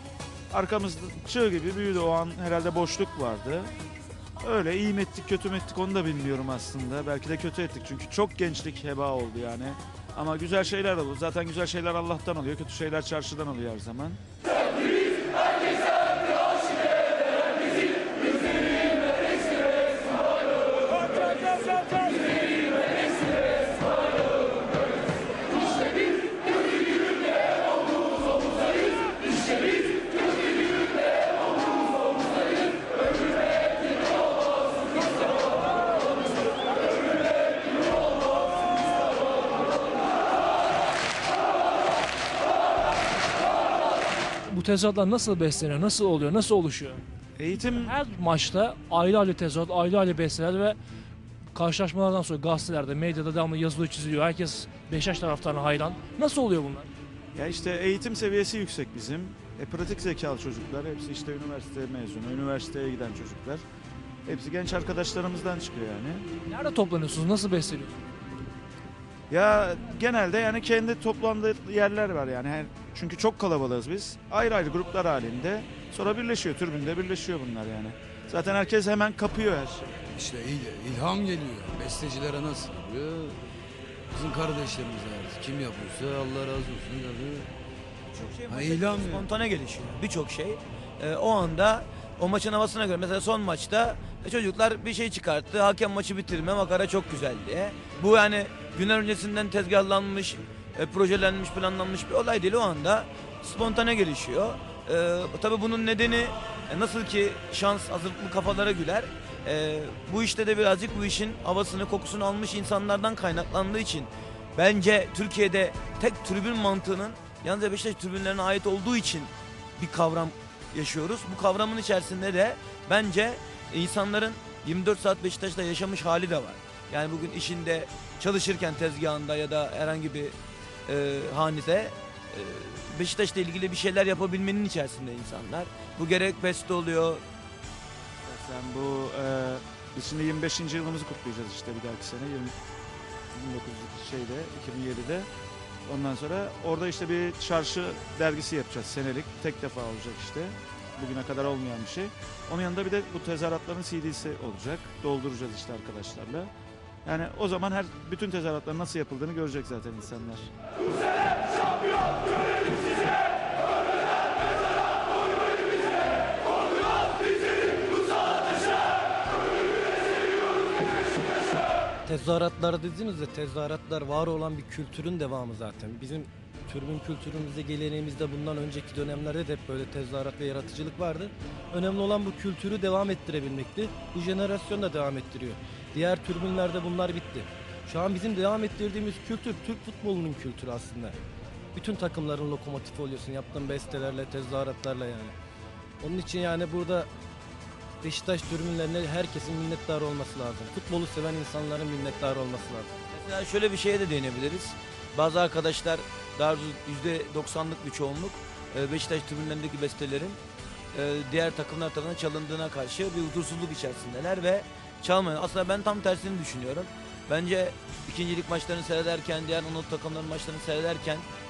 arkamızda çığ gibi büyüdü o an herhalde boşluk vardı. Öyle iyi mi ettik kötü mü ettik onu da bilmiyorum aslında. Belki de kötü ettik çünkü çok gençlik heba oldu yani. Ama güzel şeyler de oldu. Zaten güzel şeyler Allah'tan oluyor. Kötü şeyler çarşıdan oluyor her zaman. Bu tezahüratlar nasıl besleniyor, nasıl oluyor, nasıl oluşuyor? Eğitim Her maçta ayrı ayrı tezahürat, ayrı ayrı besteler ve karşılaşmalardan sonra gazetelerde, medyada devamlı yazılı çiziliyor. Herkes Beşiktaş taraftarına hayran. Nasıl oluyor bunlar? Ya işte eğitim seviyesi yüksek bizim. E, pratik zekalı çocuklar. Hepsi işte üniversite mezunu, üniversiteye giden çocuklar. Hepsi genç arkadaşlarımızdan çıkıyor yani. Nerede toplanıyorsunuz, nasıl besleniyorsunuz? Ya genelde yani kendi toplandığı yerler var yani. Her, çünkü çok kalabalığız biz. Ayrı ayrı gruplar halinde. Sonra birleşiyor, türbünde birleşiyor bunlar yani. Zaten herkes hemen kapıyor her şeyi. İşte il- ilham geliyor. Bestecilere nasıl geliyor? Bizim kardeşlerimiz yani. Kim yapıyorsa Allah razı olsun tabii. Çok şey Ha, maça ilham ya. spontane gelişiyor. Birçok şey. Ee, o anda o maçın havasına göre mesela son maçta e, çocuklar bir şey çıkarttı. Hakem maçı bitirme makara çok güzel diye. Bu yani günler öncesinden tezgahlanmış, e, projelenmiş, planlanmış bir olay değil. O anda spontane gelişiyor. Ee, tabii bunun nedeni e, nasıl ki şans hazırlıklı kafalara güler. e, bu işte de birazcık bu işin havasını, kokusunu almış insanlardan kaynaklandığı için bence Türkiye'de tek tribün mantığının yalnızca Beşiktaş tribünlerine ait olduğu için bir kavram yaşıyoruz. Bu kavramın içerisinde de bence insanların 24 saat Beşiktaş'ta yaşamış hali de var. Yani bugün işinde çalışırken tezgahında ya da herhangi bir e, hanede e, Beşiktaş'la ilgili bir şeyler yapabilmenin içerisinde insanlar. Bu gerek beste oluyor. Sen bu e, biz şimdi 25. yılımızı kutlayacağız işte bir dahaki sene 20, 1900 şeyde 2007'de. Ondan sonra orada işte bir çarşı dergisi yapacağız senelik. Tek defa olacak işte. Bugüne kadar olmayan bir şey. Onun yanında bir de bu tezahüratların CD'si olacak. Dolduracağız işte arkadaşlarla. Yani o zaman her bütün tezahüratların nasıl yapıldığını görecek zaten insanlar. Tezahüratlar dediğimizde tezahüratlar var olan bir kültürün devamı zaten. Bizim türbün kültürümüzde, geleneğimizde bundan önceki dönemlerde de hep böyle tezahürat ve yaratıcılık vardı. Önemli olan bu kültürü devam ettirebilmekti. Bu jenerasyon da devam ettiriyor. Diğer türbünlerde bunlar bitti. Şu an bizim devam ettirdiğimiz kültür Türk futbolunun kültürü aslında. Bütün takımların lokomotifi oluyorsun yaptığın bestelerle, tezahüratlarla yani. Onun için yani burada Beşiktaş türbünlerine herkesin minnettar olması lazım. Futbolu seven insanların minnettar olması lazım. Mesela şöyle bir şeye de değinebiliriz. Bazı arkadaşlar daha doğrusu %90'lık bir çoğunluk e, Beşiktaş tribünlerindeki bestelerin e, diğer takımlar tarafından çalındığına karşı bir huzursuzluk içerisindeler ve çalmıyor. Aslında ben tam tersini düşünüyorum. Bence ikincilik maçlarını seyrederken, diğer Anadolu takımların maçlarını seyrederken